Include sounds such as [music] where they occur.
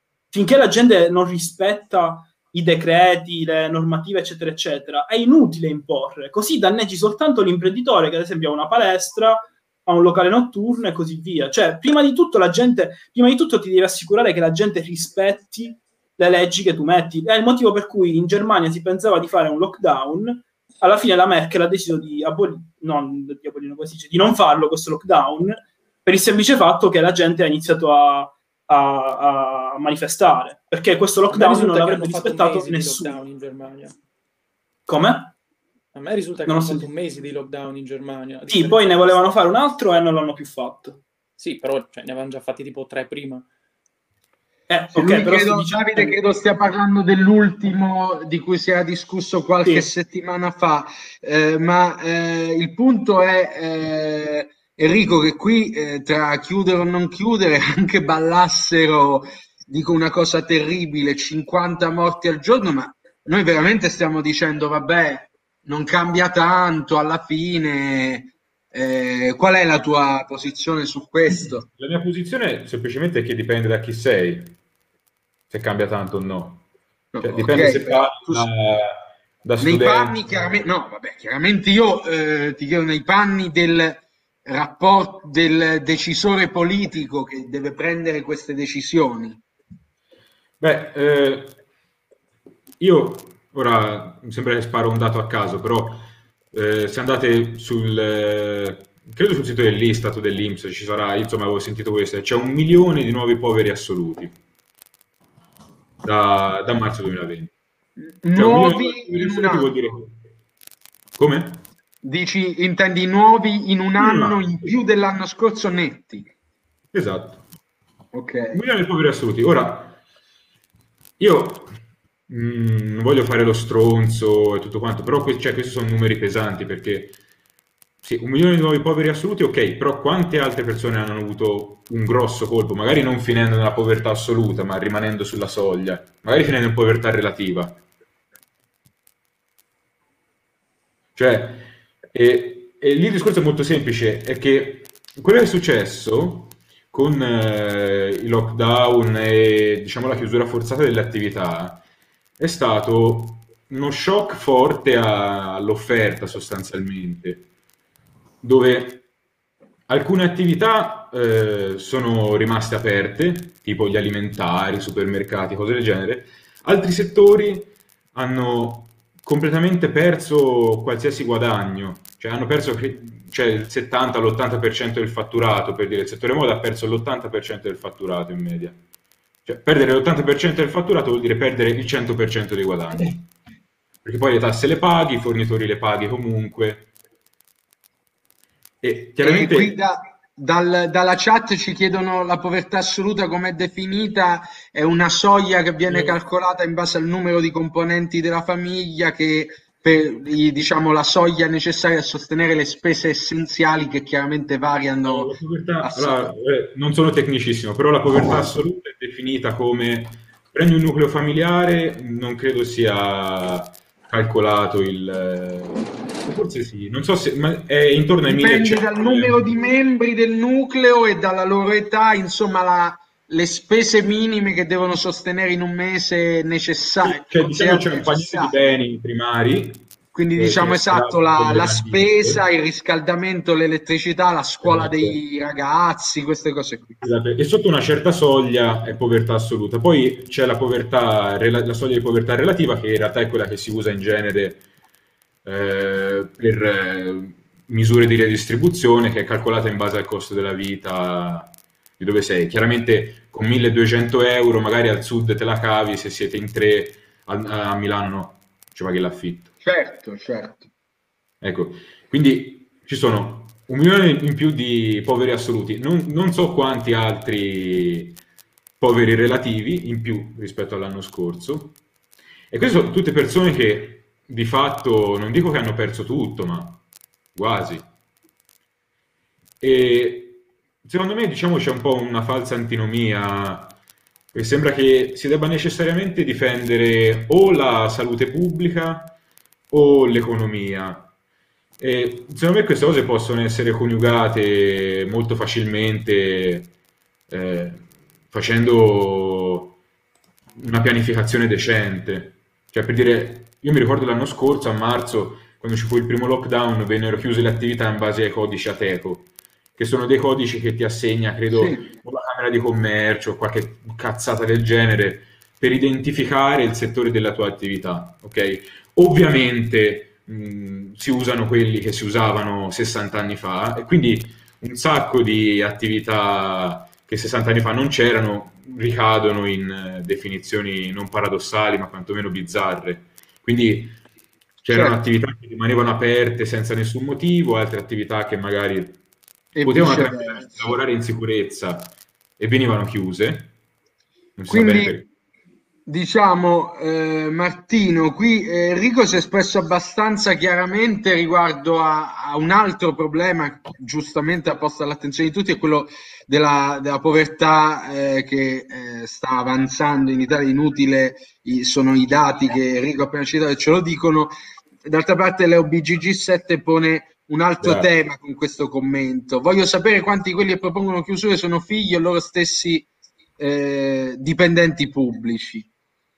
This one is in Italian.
finché la gente non rispetta i decreti, le normative, eccetera, eccetera, è inutile imporre. Così danneggi soltanto l'imprenditore che, ad esempio, ha una palestra, ha un locale notturno e così via. Cioè, prima di tutto, la gente, prima di tutto ti devi assicurare che la gente rispetti le leggi che tu metti. È il motivo per cui in Germania si pensava di fare un lockdown. Alla fine la Merkel ha deciso di abolire, non di abolire, come si dice, di non farlo questo lockdown per il semplice fatto che la gente ha iniziato a, a- a manifestare perché questo A lockdown non l'avrebbe rispettato nessuno. in Germania. Come? A me risulta che Non ho hanno fatto sentito. mesi di lockdown in Germania. Sì, poi ne volevano fare un altro e non l'hanno più fatto. Sì, però cioè, ne avevano già fatti tipo tre prima. Eh, ok, lui però credo, dicendo- Davide credo stia parlando dell'ultimo di cui si era discusso qualche Sì. settimana fa, eh, ma eh, il punto è, eh, Enrico, che qui eh, tra chiudere o non chiudere [laughs] anche ballassero, dico una cosa terribile, 50 morti al giorno, ma noi veramente stiamo dicendo, vabbè, non cambia tanto alla fine. Eh, qual è la tua posizione su questo? La mia posizione semplicemente è che dipende da chi sei, se cambia tanto o no. Cioè, No, dipende ok, se parli da, da Nei panni, chiaramente, no, vabbè, chiaramente io eh, ti chiedo nei panni del rapporto del decisore politico che deve prendere queste decisioni. Beh, eh, io ora mi sembra che sparo un dato a caso, però eh, se andate sul, eh, credo sul sito dell'Istat o dell'Inps ci sarà, insomma avevo sentito questo, c'è un milione di nuovi poveri assoluti da, da marzo 2020. Cioè, Nuovi in un assoluti vuol anno. dire... Come? Dici, intendi nuovi in un anno in più dell'anno scorso netti. Esatto. Ok. Un milione di poveri assoluti. Ora, io mm, non voglio fare lo stronzo e tutto quanto, però que- cioè, questi sono numeri pesanti perché sì, un milione di nuovi poveri assoluti, ok, però quante altre persone hanno avuto un grosso colpo, magari non finendo nella povertà assoluta, ma rimanendo sulla soglia, magari finendo in povertà relativa. Cioè, e, e lì il discorso è molto semplice, è che quello che è successo con eh, i lockdown e diciamo la chiusura forzata delle attività è stato uno shock forte all'offerta sostanzialmente, dove alcune attività eh, sono rimaste aperte, tipo gli alimentari, supermercati, cose del genere, altri settori hanno completamente perso qualsiasi guadagno, cioè hanno perso cioè il 70 all'80% del fatturato, per dire il settore moda ha perso l'80% del fatturato in media. Cioè perdere l'80% del fatturato vuol dire perdere il 100% dei guadagni. Perché poi le tasse le paghi, i fornitori le paghi comunque. E E chiaramente qui da- dal- dalla chat ci chiedono la povertà assoluta com'è definita, è una soglia che viene calcolata in base al numero di componenti della famiglia che per diciamo, la soglia necessaria a sostenere le spese essenziali che chiaramente variano La povertà- allora, eh, non sono tecnicissimo, però la povertà assoluta è definita come prendi un nucleo familiare, non credo sia calcolato il... eh, forse sì, non so se... ma è intorno ai Dipende 1100 dal numero di membri del nucleo e dalla loro età, insomma, la- le spese minime che devono sostenere in un mese necessarie. Cioè, diciamo c'è un paniere di beni primari. Quindi eh, diciamo esatto, la, la spesa, il riscaldamento, l'elettricità, la scuola Esatto. dei ragazzi, queste cose qui. Esatto, E sotto una certa soglia è povertà assoluta. Poi c'è la povertà, la soglia di povertà relativa, che in realtà è quella che si usa in genere eh, per eh, misure di redistribuzione, che è calcolata in base al costo della vita di dove sei. Chiaramente con 1200 euro, magari al sud te la cavi, se siete in tre, a, a Milano no, ci paghi l'affitto. Certo, certo. Ecco, quindi ci sono un milione in più di poveri assoluti, non, non so quanti altri poveri relativi in più rispetto all'anno scorso. E queste sono tutte persone che di fatto non dico che hanno perso tutto, ma quasi. E secondo me, diciamo, c'è un po' una falsa antinomia. E sembra che si debba necessariamente difendere o la salute pubblica o l'economia. E secondo me queste cose possono essere coniugate molto facilmente eh, facendo una pianificazione decente. Cioè, per dire, io mi ricordo l'anno scorso, a marzo, quando ci fu il primo lockdown, vennero chiuse le attività in base ai codici Ateco, che sono dei codici che ti assegna, credo, Sì. la Camera di Commercio o qualche cazzata del genere, per identificare il settore della tua attività, ok? Ovviamente mh, si usano quelli che si usavano 60 anni fa e quindi un sacco di attività che 60 anni fa non c'erano ricadono in eh, definizioni non paradossali ma quantomeno bizzarre. Quindi c'erano Certo. attività che rimanevano aperte senza nessun motivo, altre attività che magari E potevano lavorare in sicurezza e venivano chiuse. Quindi, diciamo, eh, Martino, qui eh, Enrico si è espresso abbastanza chiaramente riguardo a, a un altro problema, giustamente ha posto all'attenzione di tutti, è quello della, della povertà eh, che eh, sta avanzando in Italia. Inutile i- sono i dati che Enrico ha appena citato e ce lo dicono. D'altra parte, l'EOBGG7 pone un altro Grazie. tema con questo commento. Voglio sapere quanti di quelli che propongono chiusure sono figli o loro stessi eh, dipendenti pubblici.